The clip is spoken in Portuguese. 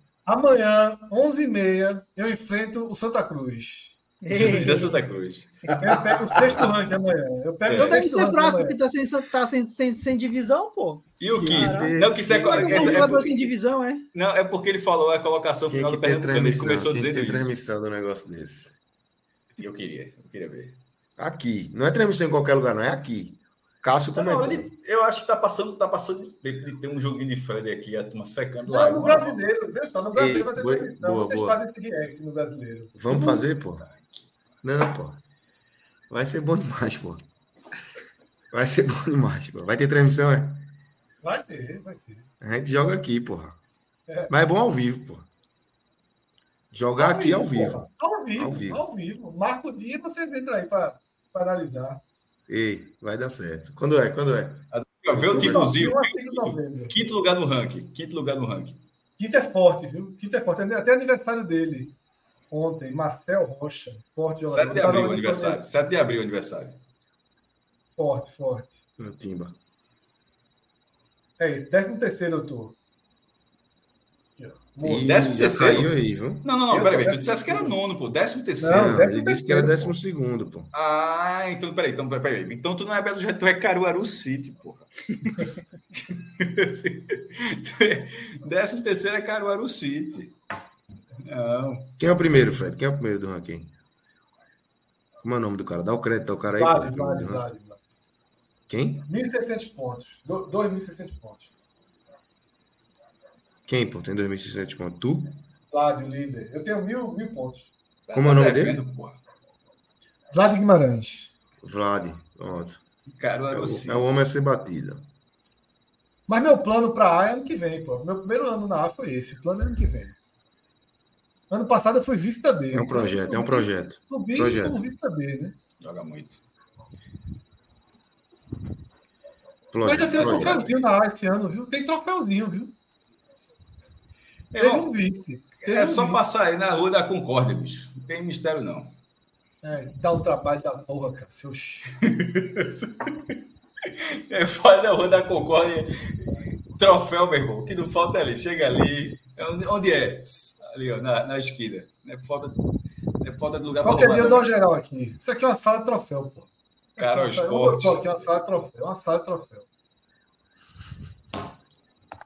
Amanhã, 11h30, eu enfrento o Santa Cruz. da Santa Cruz. Eu pego o sexto ranking amanhã. Eu pego É. o Então deve sexto ser ranking fraco, porque tá sem, tá sem, sem, sem divisão, pô. E o Que Não, que isso é, é é jogador sem divisão, é? não, é porque ele falou a colocação final que do Pernambucano. Ele transmissão. começou Tinha que ter transmissão do negócio desse. Eu queria, eu queria ver. Aqui. Não é transmissão em qualquer lugar, não. É aqui. Cássio Tá de- eu acho que tá passando, tá passando de tempo de ter um joguinho de Fred aqui, a turma secando lá. no brasileiro, viu só? No brasileiro Ei, vai ter boa- transmissão. boa, Vocês boa. fazem esse react no brasileiro. Vamos fazer, pô? Não, pô. Vai ser bom demais, pô. Vai ser bom demais, pô. Vai ter transmissão, é? Vai ter, vai ter. A gente joga aqui, porra. É. Mas é bom ao vivo, pô. Jogar aqui ao vivo. porra. Ao vivo, Ao vivo. ao vivo. Marca o dia e vocês entram aí para analisar. Ei, vai dar certo. Quando é? Quando é? Vê o títulozinho. Em novembro. Quinto lugar no ranking. Quinto lugar no ranking. Quinta é forte, viu? Quinta é forte. Até aniversário dele. Ontem, Marcel Rocha. Forte jogador. 7 de Tá abril, aniversário. 7 de abril, aniversário. Forte, forte. No Timba. É isso. Décimo terceiro eu tô. Ih, décimo já terceiro. caiu aí, viu? Não, não, não, peraí, tu dissesse que era nono, pô. Décimo terceiro. Não, ele disse que era décimo segundo, pô. Ah, então peraí, então peraí. Então tu não é Belo Horizonte, tu é Caruaru City, porra. Décimo terceiro é Caruaru City. Não. Quem é o primeiro, Fred? Quem é o primeiro do ranking? Como é o nome do cara? Dá o crédito ao cara aí. Vale, pô, vale, vale. vale. Quem? 1.600 pontos. Do- 2.600 pontos. Quem, pô? Tem 2.600 pontos. Tu? Vlad, o líder. Eu tenho mil, mil pontos. Como é o nome Tá dele? Vlad Guimarães. Vlad. Pronto. É Caruaru o, é o homem a ser batido. Mas meu plano para A é ano que vem, pô. Meu primeiro ano na A foi esse. O plano é ano que vem. Ano passado eu fui vice da B. É um projeto, é um projeto. Subi projeto. como vice da B, né? Joga muito. Mas eu Projeto, tenho um troféuzinho na A esse ano, viu? Tem troféuzinho, viu? Teve um vice. Teve é um só vice. passar aí na rua da Concórdia, bicho. Não tem mistério, não. É, dá um trabalho da porra, cara. Seus... É fora da rua da Concórdia. Troféu, meu irmão. O que não falta é ali. Chega ali. É onde- é? Ali, ó, na, na esquina. Não é falta, não é falta de lugar Qualquer dia eu dou geral aqui. Isso aqui é uma sala de troféu, pô. Cara, é o esporte. Aqui uma sala de troféu. Uma sala de troféu.